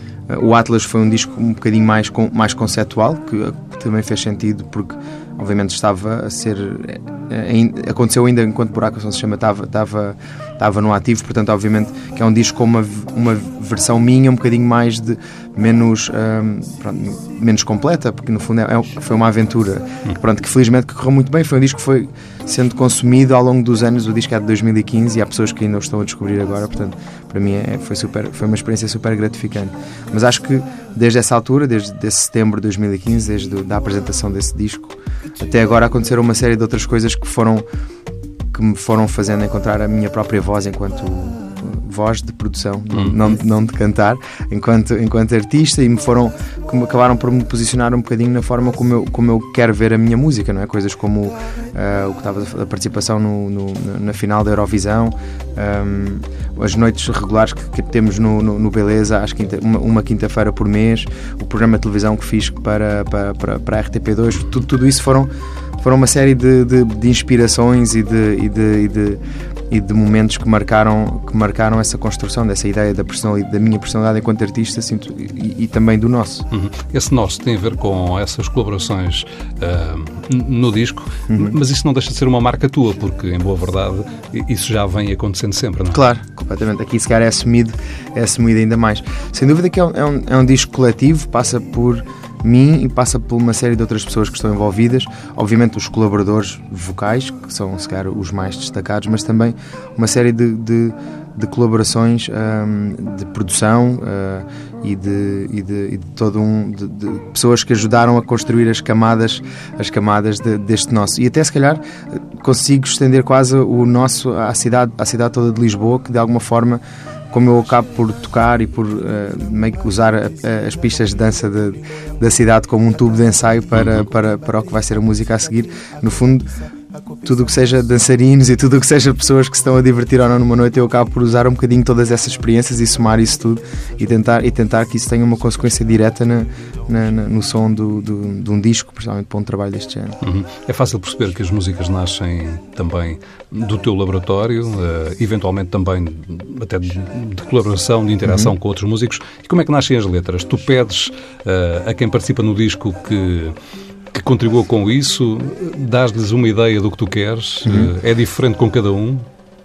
o Atlas foi um disco um bocadinho mais, com, mais conceptual, que também fez sentido porque obviamente estava a ser eh, ainda- aconteceu ainda enquanto Buraco Ação se chama estava, estava, estava no ativo, portanto obviamente que é um disco com uma, uma versão minha um bocadinho mais de menos hum, pronto, menos completa, porque no fundo é, é- foi uma aventura. Que, pronto, que felizmente que correu muito bem, foi um disco que foi sendo consumido ao longo dos anos, o disco é de 2015 e há pessoas que ainda o estão a descobrir agora, portanto para mim é, foi, super, foi uma experiência super gratificante. Mas acho que desde essa altura, desde esse setembro de 2015, desde a apresentação desse disco, até agora aconteceram uma série de outras coisas que foram que me foram fazendo encontrar a minha própria voz enquanto voz de produção, não- não, não de cantar, enquanto, enquanto artista e me foram que acabaram por me posicionar um bocadinho na forma como eu, como eu quero ver a minha música, não é? Coisas como ah, o que estava a participação no, no- na final da Eurovisão, ahm, as noites regulares que, que temos no, no, no Beleza, às quinta, uma, uma quinta-feira por mês, o programa de televisão que fiz para, para, para, para a RTP2, tudo, tudo isso foram foram uma série de, de, de inspirações e de, e, de, e, de, e de momentos que marcaram, que marcaram essa construção dessa ideia da, personalidade, da minha personalidade enquanto artista sinto, e, e também do nosso. Uhum. Esse nosso tem a ver com essas colaborações n- no disco, Uhum. mas isso não deixa de ser uma marca tua, porque, em boa verdade, isso já vem acontecendo sempre, não é? Claro, completamente. Aqui se calhar é assumido, é assumido ainda mais. Sem dúvida que é um, é um, é um disco coletivo, passa por mim e passa por uma série de outras pessoas que estão envolvidas. Obviamente os colaboradores vocais, que são se calhar os mais destacados, mas também uma série de, de, de colaborações hum, de produção uh, e, de, e, de, e de todo um de, de pessoas que ajudaram a construir as camadas as camadas de- deste nosso e até se calhar consigo estender quase o nosso à cidade à cidade toda de Lisboa que de alguma forma como eu acabo por tocar e por eh, meio que usar a- a- as pistas de dança de- da cidade como um tubo de ensaio para, para, para o que vai ser a música a seguir, no fundo tudo o que seja dançarinos e tudo o que seja pessoas que se estão a divertir ou não numa noite, eu acabo por usar um bocadinho todas essas experiências e somar isso tudo e tentar, e tentar que isso tenha uma consequência direta na, na- na- no som do, do- de um disco, principalmente para um trabalho deste género. Uhum. É fácil perceber que as músicas nascem também do teu laboratório, eh, eventualmente também até de, de colaboração, de interação com outros músicos. E como é que nascem as letras? Tu pedes eh, a quem participa no disco que, que contribua com isso, dás-lhes uma ideia do que tu queres, eh, é diferente com cada um.